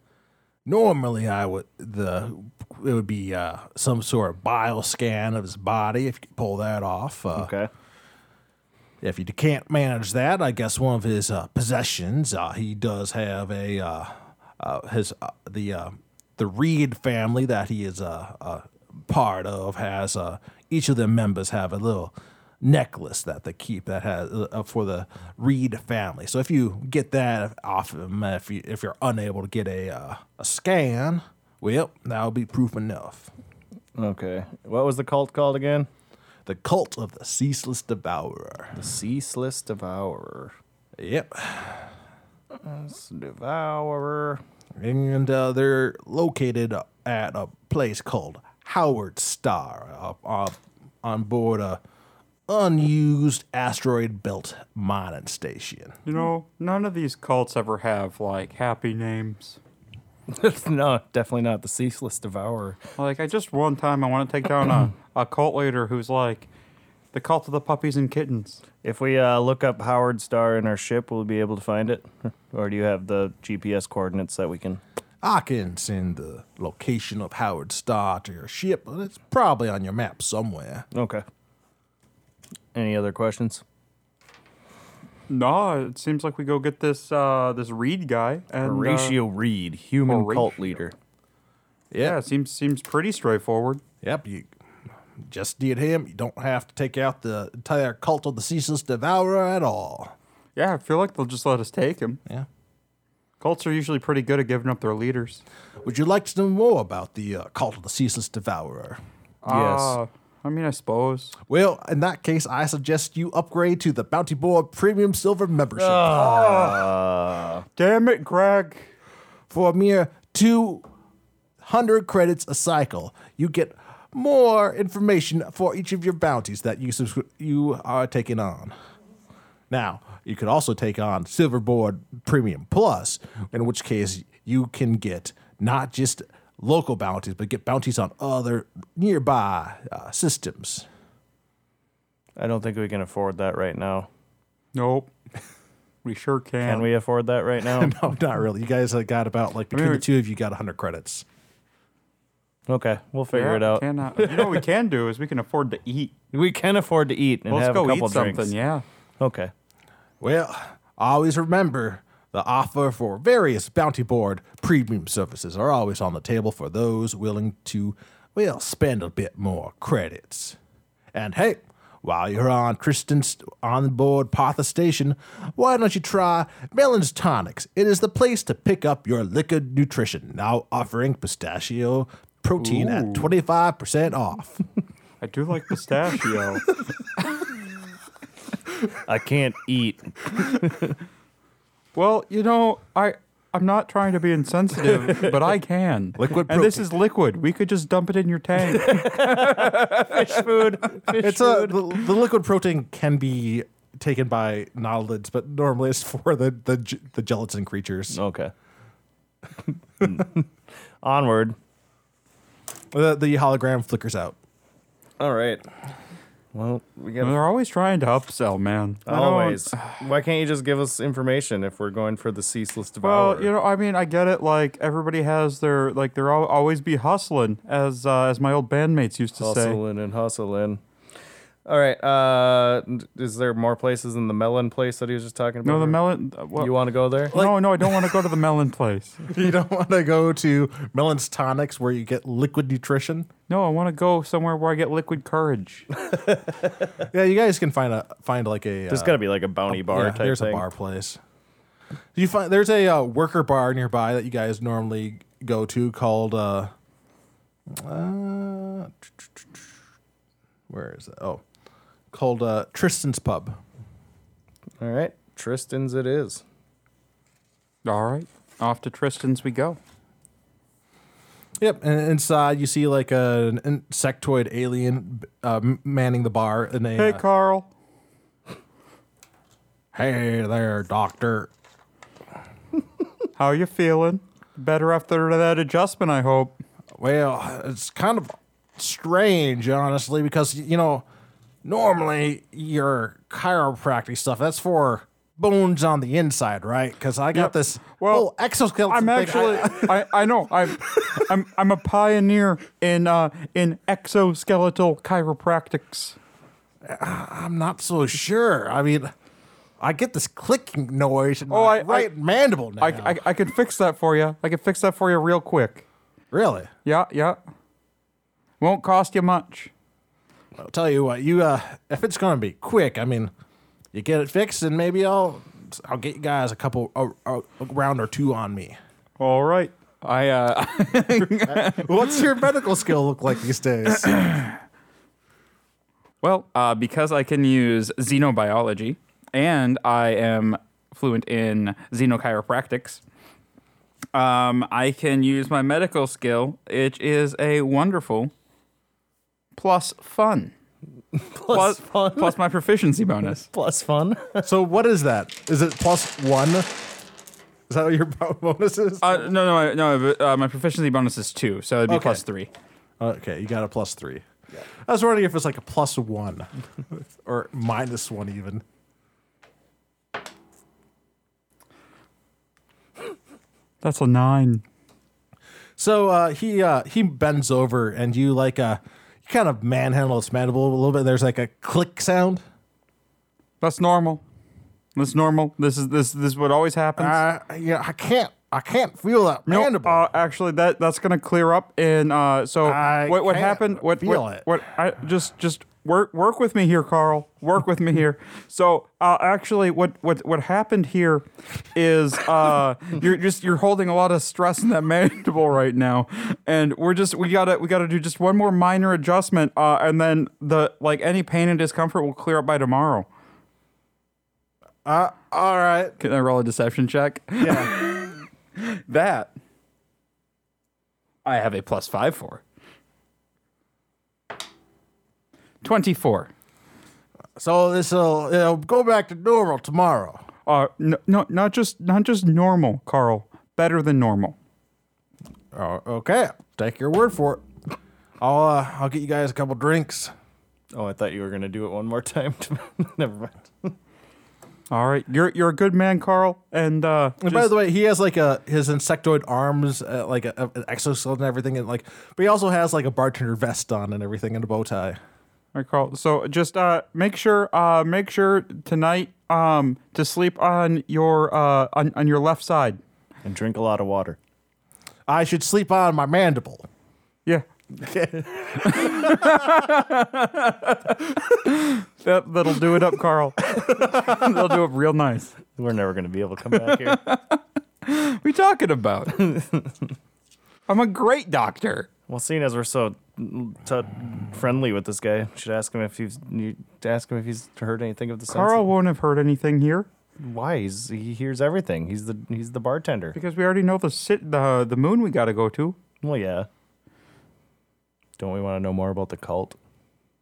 normally I would the it would be uh, some sort of bile scan of his body if you could pull that off. Uh, Okay. if you can't manage that, I guess one of his uh, possessions, uh, he does have a uh, uh, his uh, the uh, the Reed family that he is a uh, uh, part of has uh, each of the members have a little necklace that they keep that has uh, for the Reed family. So if you get that off of him, if you if you're unable to get a uh, a scan, well, that'll be proof enough. Okay. What was the cult called again? The cult of the ceaseless devourer. The Ceaseless Devourer. Yep. Ceaseless Devourer. and uh, they're located at a place called Howard Star uh, uh, on board a unused asteroid belt mining station. you know, none of these cults ever have like happy names. no, definitely not the Ceaseless Devourer. Like I just one time I want to take down a, a cult leader who's like the cult of the puppies and kittens. If we uh, look up Howard Star in our ship, we'll be able to find it. Or do you have the GPS coordinates that we can? I can send the location of Howard Star to your ship, but it's probably on your map somewhere. Okay. Any other questions? No, it seems like we go get this uh, this Reed guy and uh, Horatio Reed, human cult Horatio. leader. yeah, seems seems pretty straightforward. Yep, you just did him. You don't have to take out the entire cult of the ceaseless devourer at all. Yeah, I feel like they'll just let us take him. Yeah. Cults are usually pretty good at giving up their leaders. Would you like to know more about the uh, cult of the ceaseless devourer? Yes. Uh, I mean, I suppose. Well, in that case, I suggest you upgrade to the Bounty Board Premium Silver membership Damn it, Greg. for a mere 200 credits a cycle. You get more information for each of your bounties that you subscri- you are taking on. Now, you could also take on Silver Board Premium Plus, in which case you can get not just local bounties, but get bounties on other nearby uh, systems. I don't think we can afford that right now. Nope. We sure can. Can we afford that right now? No, not really. You guys uh, got about like between mean, the two of you got 100 credits. Okay, we'll figure Yeah, it out. Cannot. You know what we can do is we can afford to eat. We can afford to eat and Let's have go a couple eat drinks. something. Yeah. Okay. Well, always remember the offer for various bounty board premium services are always on the table for those willing to, well, spend a bit more credits. And hey, while you're on Tristan's on board Partha Station, why don't you try Melon's Tonics? It is the place to pick up your liquor nutrition, now offering pistachio protein at 25% off. I do like pistachio. I can't eat. Well, you know, I I'm not trying to be insensitive, but I can. Liquid and this protein. is liquid. We could just dump it in your tank. fish food. Fish It's a the, the liquid protein can be taken by nodalids, but normally it's for the the, ge- the gelatin creatures. Okay. Onward. The, the hologram flickers out. All right. Well, we got They're always trying to upsell, man. I don't- always. Why can't you just give us information if we're going for the ceaseless devourer? Well, you know, I mean, I get it. Like everybody has their like, they're al- always be hustling, as uh, as my old bandmates used to say. hustling and hustling. All right. Uh, is there more places than the melon place that he was just talking about? No, the melon. uh, Well, You want to go there? no, no, I don't want to go to the melon place. You don't want to go to Melon's Tonics where you get liquid nutrition. No, I want to go somewhere where I get liquid courage. Yeah, you guys can find a find like a. There's uh, got to be like a bounty bar yeah, type there's thing. a bar place. You find there's a uh, worker bar nearby that you guys normally go to called. Uh, uh, where is it? Oh, called uh, Tristan's Pub. All right. Tristan's it is. All right, off to Tristan's we go. Yep, and inside you see like an insectoid alien uh, manning the bar. And a, Hey, uh, Carl. hey there, doctor. How you feeling? Better after that adjustment, I hope. Well, it's kind of strange, honestly, because you know, normally your chiropractic stuff that's for bones on the inside, right? Because I got Yep. this Well, well exoskeleton. I'm thing. I- actually, I, I know, I'm, I'm, I'm a pioneer in uh, in exoskeletal chiropractics. I'm not so sure. I mean, I get this clicking noise in my Oh, I- I- right mandible now. I, I, I could fix that for you. I could fix that for you real quick. really. Yeah, yeah. Won't cost you much. I'll tell you what, you uh, if it's gonna be quick, I mean, you get it fixed, and maybe I'll I'll get you guys a couple a, a, a round or two on me. All right. I uh, What's your medical skill look like these days? well, uh, because I can use xenobiology and I am fluent in xenochiropractics. Um, I can use my medical skill. It is a wonderful plus fun. Plus, plus fun. plus my proficiency bonus. Plus fun. so what is that? Is it plus one? Is that what your bo- bonus is? Uh, no, no, I- no. but, Uh, my proficiency bonus is two, so it'd be Okay. plus three. okay, you got a plus three. I was wondering if it's like a plus one or minus one even. That's a nine. So uh, he uh, he bends over and you like uh, you kind of manhandle his mandible a little bit. There's like a click sound. That's normal. That's normal. This is this this is what always happens. Uh, you know, I can't I can't feel that No, mandible. uh, actually, that that's gonna clear up. And uh, so I what what can't happened? What feel what, it. what? I just just work work with me here, Carl. Work with me here. So uh, actually, what what what happened here is uh, you're just you're holding a lot of stress in that mandible right now, and we're just we gotta we gotta do just one more minor adjustment, uh, and then the like any pain and discomfort will clear up by tomorrow. Uh, All right. Can I roll a deception check? Yeah. that I have a plus five for. 24. So this'll it'll go back to normal tomorrow. Uh, no, no, not just not just normal, Carl. Better than normal. Oh, okay. Take your word for it. I'll uh, I'll get you guys a couple drinks. Oh, I thought you were gonna do it one more time. Never mind. All right, you're you're a good man, Carl. And uh, And by the way, he has like a his insectoid arms, uh, like a, a- an exoskeleton and everything, and like, but he also has like a bartender vest on and everything and a bow tie. All right, Carl. So just uh, make sure uh, make sure tonight um to sleep on your uh on, on your left side. And drink a lot of water. I should sleep on my mandible. Yeah. that that'll do it up, Carl. that'll do it real nice. We're never gonna be able to come back here. What are you talking about? I'm a great doctor. Well, seeing as we're so t- friendly with this guy, should ask him if he's you ask him if he's heard anything of the Carl won't have heard anything here sense. Why? He's, he hears everything. He's the he's the bartender. because we already know the sit the the moon we got to go to. Well, yeah. Don't we want to know more about the cult?